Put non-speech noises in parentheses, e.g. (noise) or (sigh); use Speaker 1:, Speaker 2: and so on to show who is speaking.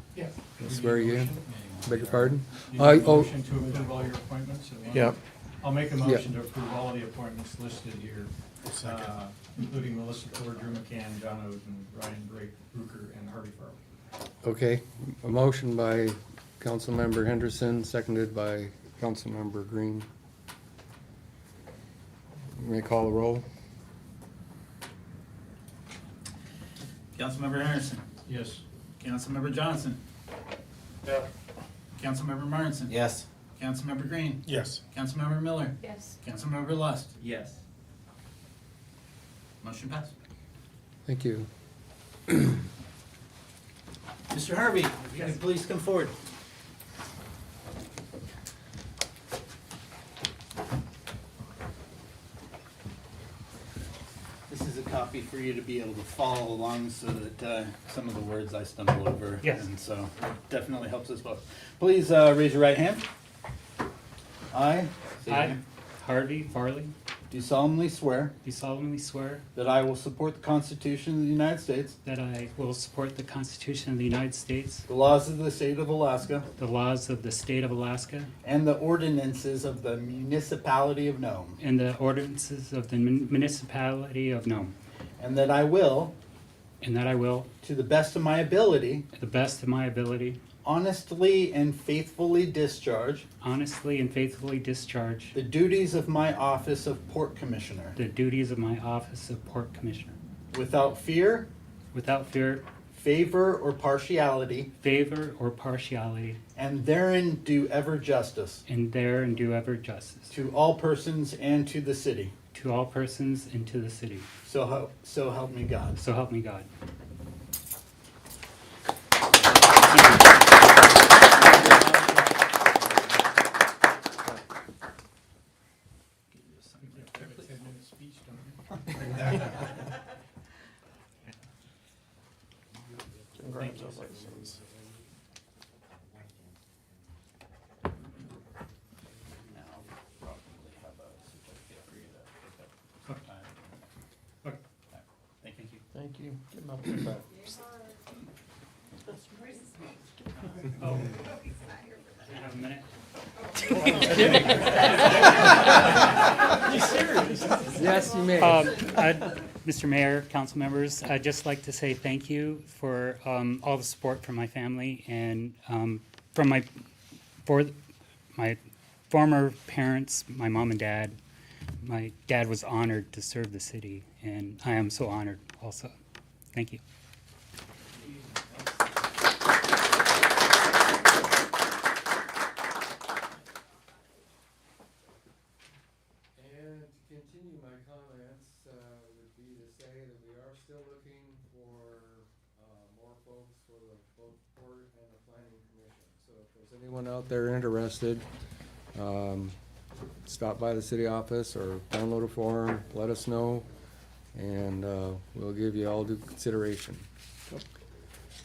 Speaker 1: Yeah.
Speaker 2: swear you in. Beg your pardon?
Speaker 1: You
Speaker 2: I,
Speaker 1: need a
Speaker 2: oh,
Speaker 1: motion to approve all your appointments? at once?
Speaker 2: Yeah.
Speaker 1: I'll make a motion to approve all the appointments listed here, uh, including Melissa Ford, Drew McCann, John Oden, Ryan Brake, Bruker, and Harvey Farley.
Speaker 2: okay. A motion by Councilmember Henderson, seconded by Councilmember Green. May I call the roll?
Speaker 3: Councilmember Henderson.
Speaker 1: Yes.
Speaker 3: Councilmember Johnson.
Speaker 1: Yeah.
Speaker 3: Councilmember Martinson.
Speaker 4: Yes.
Speaker 3: Councilmember Green.
Speaker 4: Yes.
Speaker 3: Councilmember Miller.
Speaker 5: Yes.
Speaker 3: Councilmember Lust.
Speaker 4: Yes.
Speaker 3: Motion
Speaker 6: (laughs)
Speaker 3: passed.
Speaker 2: Thank you.
Speaker 3: Mr. Harvey, if you could please come forward. This is a copy for you to be able to follow along so that uh, some of the words I stumble over.
Speaker 4: Yes.
Speaker 3: And so it definitely helps us both. Please uh, raise your right hand. I. say your
Speaker 4: I,
Speaker 3: name,
Speaker 4: Harvey Farley,
Speaker 3: Do solemnly swear
Speaker 4: do solemnly swear
Speaker 3: that I will support the Constitution of the United States,
Speaker 4: that I will support the Constitution of the United States,
Speaker 3: the laws of the state of Alaska,
Speaker 4: the laws of the state of Alaska,
Speaker 3: and the ordinances of the municipality of Nome,
Speaker 4: and the ordinances of the mun- municipality of Nome,
Speaker 3: and that I will,
Speaker 4: and that I will,
Speaker 3: to the best of my ability,
Speaker 4: to the best of my ability,
Speaker 3: honestly and faithfully discharge
Speaker 4: honestly and faithfully discharge
Speaker 3: the duties of my office of Port Commissioner,
Speaker 4: the duties of my office of Port Commissioner,
Speaker 3: without fear,
Speaker 4: without fear,
Speaker 3: favor, or partiality,
Speaker 4: favor, or partiality,
Speaker 3: and therein do ever justice
Speaker 4: and there and do ever justice
Speaker 3: to all persons and to the city.
Speaker 4: to all persons and to the city.
Speaker 3: So, hel- so help me God.
Speaker 4: So help me God.
Speaker 3: Now, probably have a certificate for you to pick up.
Speaker 1: Okay.
Speaker 3: Thank you.
Speaker 6: Thank you. Give him a big five.
Speaker 4: Do you have a minute?
Speaker 2: Yes, you may.
Speaker 4: Um, I'd- Mr. Mayor, council members, I'd just like to say thank you for um, all the support from my family and um, from my, for my former parents, my mom and dad. My dad was honored to serve the city, and I am so honored also. Thank you.
Speaker 2: And to continue my comments, uh, would be to say that we are still looking for, uh, more folks for the both board and the planning commission. So if there's anyone out there interested, um, stop by the city office or download a form, let us know, and, uh, we'll give you all due consideration. Uh,